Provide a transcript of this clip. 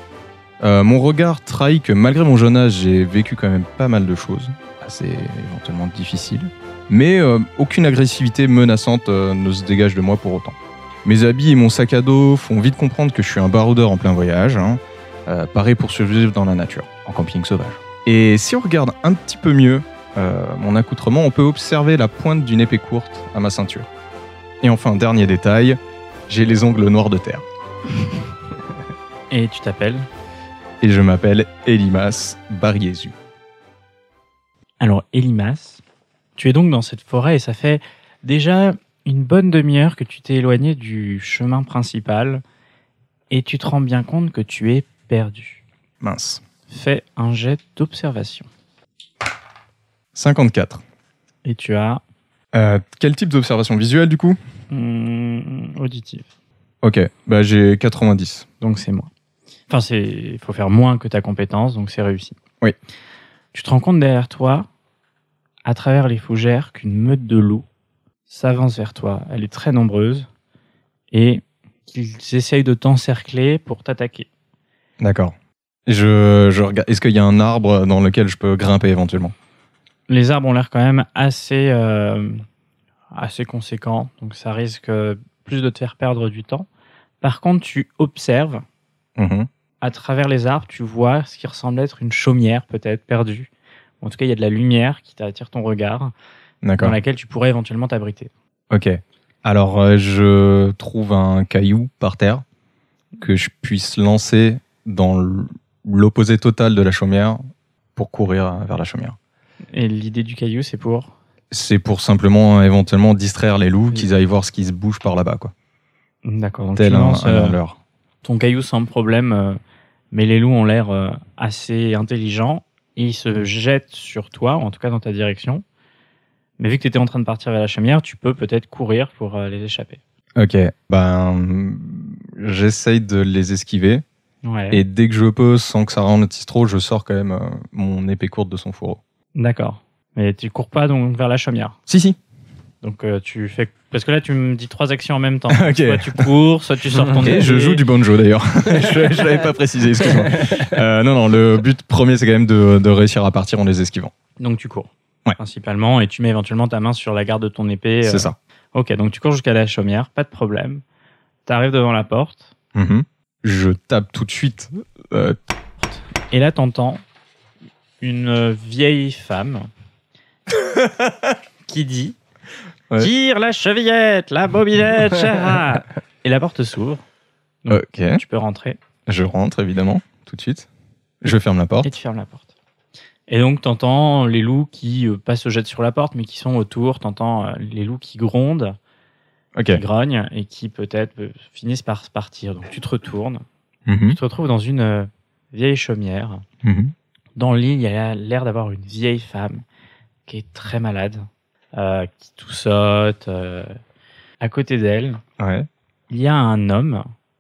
Euh, mon regard trahit que malgré mon jeune âge, j'ai vécu quand même pas mal de choses, assez éventuellement difficiles, mais euh, aucune agressivité menaçante euh, ne se dégage de moi pour autant. Mes habits et mon sac à dos font vite comprendre que je suis un baroudeur en plein voyage, hein, euh, paré pour survivre dans la nature, en camping sauvage. Et si on regarde un petit peu mieux, euh, mon accoutrement, on peut observer la pointe d'une épée courte à ma ceinture. Et enfin, dernier détail, j'ai les ongles noirs de terre. Et tu t'appelles Et je m'appelle Elimas Bariesu. Alors, Elimas, tu es donc dans cette forêt et ça fait déjà une bonne demi-heure que tu t'es éloigné du chemin principal et tu te rends bien compte que tu es perdu. Mince. Fais un jet d'observation. 54. Et tu as Euh, quel type d'observation visuelle du coup hmm, auditif. Ok, bah j'ai 90. Donc c'est moins. Enfin, c'est il faut faire moins que ta compétence, donc c'est réussi. Oui. Tu te rends compte derrière toi, à travers les fougères, qu'une meute de loups s'avance vers toi. Elle est très nombreuse et qu'ils essayent de t'encercler pour t'attaquer. D'accord. Je, je regarde. Est-ce qu'il y a un arbre dans lequel je peux grimper éventuellement Les arbres ont l'air quand même assez, euh, assez conséquents, donc ça risque euh, plus de te faire perdre du temps. Par contre, tu observes Mhm. à travers les arbres, tu vois ce qui ressemble être une chaumière, peut-être perdue. En tout cas, il y a de la lumière qui t'attire ton regard, dans D'accord. laquelle tu pourrais éventuellement t'abriter. Ok. Alors, euh, je trouve un caillou par terre que je puisse lancer dans l- l'opposé total de la chaumière pour courir euh, vers la chaumière. Et l'idée du caillou, c'est pour. C'est pour simplement euh, éventuellement distraire les loups, Oui. qu'ils aillent voir ce qui se bouge par là-bas, quoi. D'accord. Donc Tel tu un, lances, un euh, hurleur. ton caillou sans problème, euh, mais les loups ont l'air euh, assez intelligents. et Ils se jettent sur toi, ou en tout cas dans ta direction. Mais vu que tu étais en train de partir vers la chaumière, tu peux peut-être courir pour euh, les échapper. Ok. Ben, j'essaye de les esquiver Ouais. et dès que je peux, sans que ça ralentisse trop, je sors quand même euh, mon épée courte de son fourreau. D'accord. Mais tu cours pas donc vers la chaumière. Si, si. Donc euh, tu fais. Parce que là, tu me dis trois actions en même temps. Ok. Soit tu cours, soit tu sors ton Et épée. je joue du banjo d'ailleurs. je je l'avais pas précisé, excuse-moi. Euh, non, non, le but premier, c'est quand même de, de réussir à partir en les esquivant. Donc tu cours. Ouais. Principalement, et tu mets éventuellement ta main sur la garde de ton épée. euh, C'est ça. Ok, donc tu cours jusqu'à la chaumière, pas de problème. T'arrives devant la porte, Mhm. Je tape tout de suite. euh, et là t'entends une euh, vieille femme qui dit Ouais. Tire la chevillette, la bobinette, Gérard Et la porte s'ouvre, ok. tu peux rentrer Je rentre évidemment tout de suite. Je ferme la porte. et tu fermes la porte. Et donc t'entends les loups qui, euh, pas se jettent sur la porte, mais qui sont autour, t'entends euh, les loups qui grondent. Ok. qui grognent et qui peut-être euh, finissent par partir. Donc tu te retournes, Mhm. tu te retrouves dans une euh, vieille chaumière. Mhm. Dans le lit, il y a l'air d'avoir une vieille femme qui est très malade, euh, qui tout saute. euh. À côté d'elle, Ouais. il y a un homme,